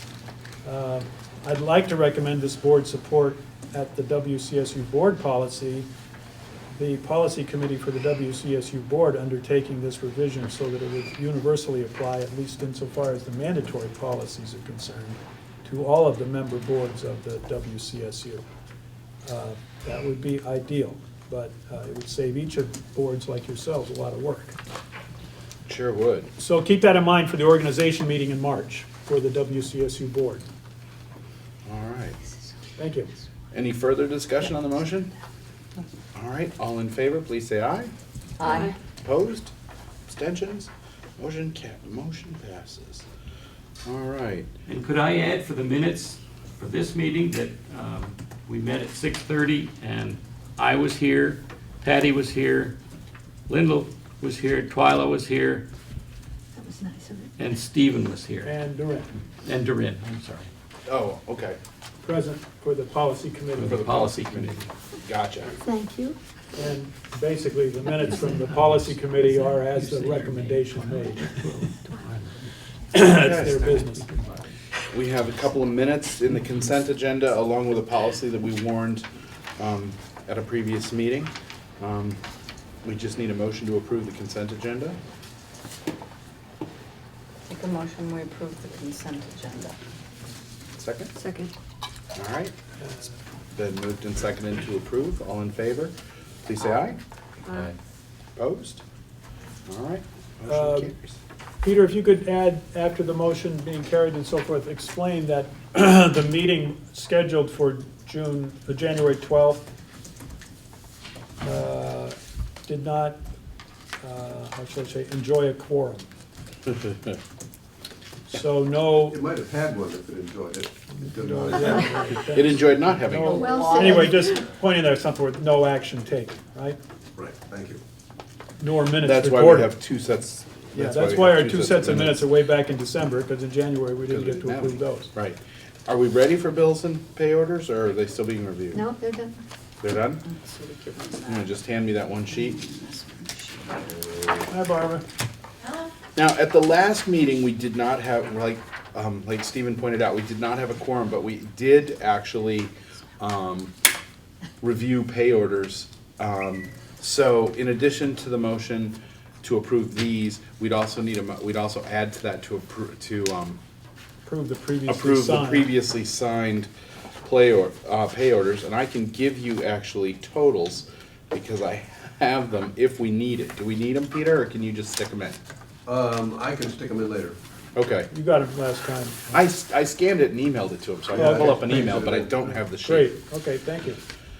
uh, I'd like to recommend this board support at the WCSU board policy, the policy committee for the WCSU board undertaking this revision so that it would universally apply, at least insofar as the mandatory policies are concerned, to all of the member boards of the WCSU. Uh, That would be ideal, but uh, it would save each of boards like yourselves a lot of work. Sure would. So keep that in mind for the organization meeting in March for the WCSU board. All right. Thank you. Any further discussion on the motion? All right, all in favor, please say aye. Aye. Opposed? Abstentions? Motion ca, motion passes. All right. And could I add for the minutes for this meeting that um, we met at 6:30 and I was here, Patty was here, Lindell was here, Twyla was here, That was nice of it. and Stephen was here, And Durin, and Durin, I'm sorry, Oh, okay. present for the policy for the committee. policy committee. Gotcha. Thank you. And basically, the minutes from the policy committee are as the recommendation made. That's their business. We have a couple of minutes in the consent agenda along with a policy that we warned um, at a previous meeting. Um, We just need a motion to approve the consent agenda. Make a motion, we approve the consent agenda. Second? Second. All right. It's Been moved and seconded to approve. All in favor, please say aye. Aye. Opposed? All right. Uh, Motion carries. Peter, if you could add, after the motion being carried and so forth, explain that the meeting scheduled for June, uh, January 12th uh, did not, uh, how should I say, enjoy a quorum. So no, It might have had one if it enjoyed it. It did not. It enjoyed not having No. it. Well Law. said. anyway, just pointing there something with no action taken, right? Right, thank you. Nor minutes That's why we recorded. have two sets. Yeah, that's why we our have two sets of minutes are are way back in December, because in January, we didn't get to approve those. Right. Are we ready for bills and pay orders, or are they still being reviewed? No, they're done. They're done? So we give them You know, that. just hand me that one sheet. This one. Hi, Barbara. Now, at the last meeting, we did not have, like, um, like Stephen pointed out, we did not have a quorum, but we did actually, um, review pay orders. Um, so in addition to the motion to approve these, we'd also need a, mo- we'd also add to that to appro, to, um, Approve the previously approve the signed. previously signed play or, uh, pay orders, and I can give you actually totals because I have them if we need it. Do we need them, Peter, or can you just stick them in? Um, I can stick them in later. Okay. You got it last time. I, s- I scanned it and emailed it to him, so I can pull up an email, but I don't have the sheet. Great, okay, thank you.